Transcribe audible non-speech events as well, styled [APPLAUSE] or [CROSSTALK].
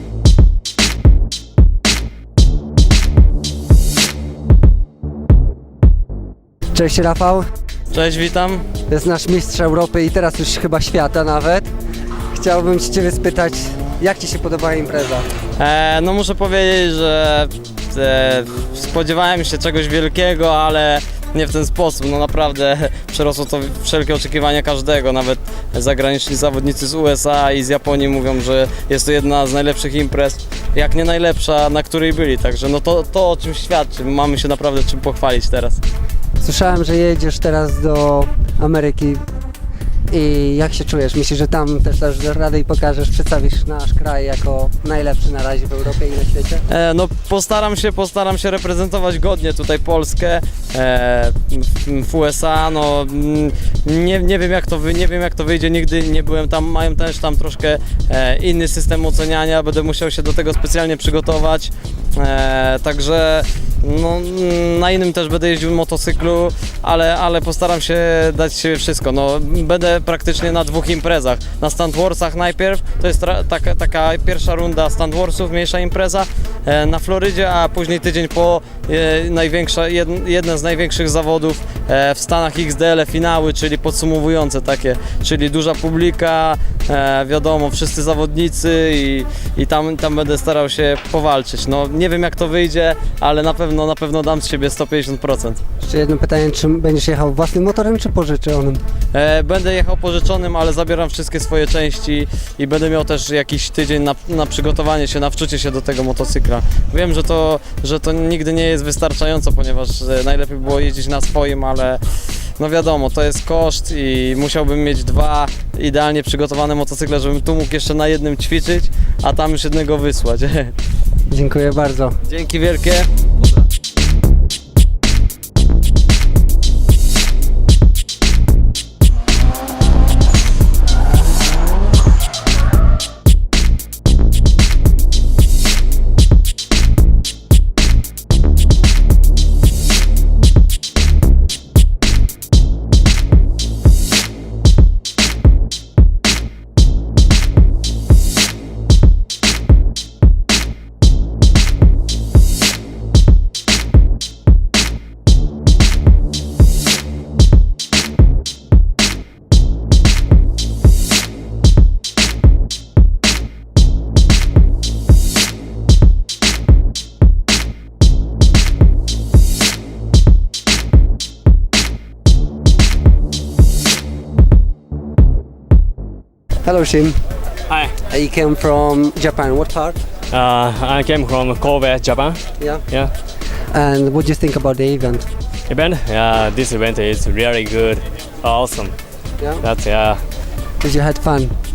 Cześć Rafał. Cześć, witam. To jest nasz mistrz Europy i teraz już chyba świata nawet. Chciałbym się Ciebie spytać, jak Ci się podoba impreza? E, no muszę powiedzieć, że e, spodziewałem się czegoś wielkiego, ale nie w ten sposób. No naprawdę [LAUGHS] przerosło to wszelkie oczekiwania każdego. Nawet zagraniczni zawodnicy z USA i z Japonii mówią, że jest to jedna z najlepszych imprez, jak nie najlepsza, na której byli. Także no to, to o czym świadczy. Mamy się naprawdę czym pochwalić teraz. Słyszałem, że jedziesz teraz do Ameryki i jak się czujesz? Myślisz, że tam też dasz radę i pokażesz, przedstawisz nasz kraj jako najlepszy na razie w Europie i na świecie? E, no postaram się, postaram się reprezentować godnie tutaj Polskę e, w, USA, no mm, nie, nie wiem jak to nie wiem jak to wyjdzie, nigdy nie byłem tam, mają też tam troszkę e, inny system oceniania, będę musiał się do tego specjalnie przygotować, e, także No, na innym też będę jeździł motocyklu, ale, ale postaram się dać siebie wszystko. No, będę praktycznie na dwóch imprezach. Na Stand Warsach najpierw, to jest taka, taka pierwsza runda Stand Warsów, mniejsza impreza e, na Florydzie, a później tydzień po e, największa, jed, jedne z największych zawodów e, w Stanach XDL, finały, czyli podsumowujące takie, czyli duża publika, e, wiadomo, wszyscy zawodnicy i, i tam, tam będę starał się powalczyć. No, nie wiem jak to wyjdzie, ale na pewno, na pewno dam z siebie 150%. Jeszcze jedno pytanie, czy będziesz jechał własnym motorem, czy pożyczonym? E, będę jechał pożyczonym, ale zabieram wszystkie swoje części i będę miał też jakiś tydzień na, na przygotowanie się, na wczucie się do tego motocykla. Wiem, że to, że to nigdy nie jest wystarczająco, ponieważ e, najlepiej było jeździć na swoim, ale no wiadomo, to jest koszt i musiałbym mieć dwa idealnie przygotowane motocykle, żebym tu mógł jeszcze na jednym ćwiczyć, a tam już jednego wysłać. [LAUGHS] Dziękuję bardzo. Dzięki wielkie. Hello Shin. Hi, I came from Japan. What part? uh, I came from Kobe, Japan. Yeah. Yeah, And what do you think about the event? event. Yeah, this event is really good, awesome. Yeah. That's yeah, Did you had fun?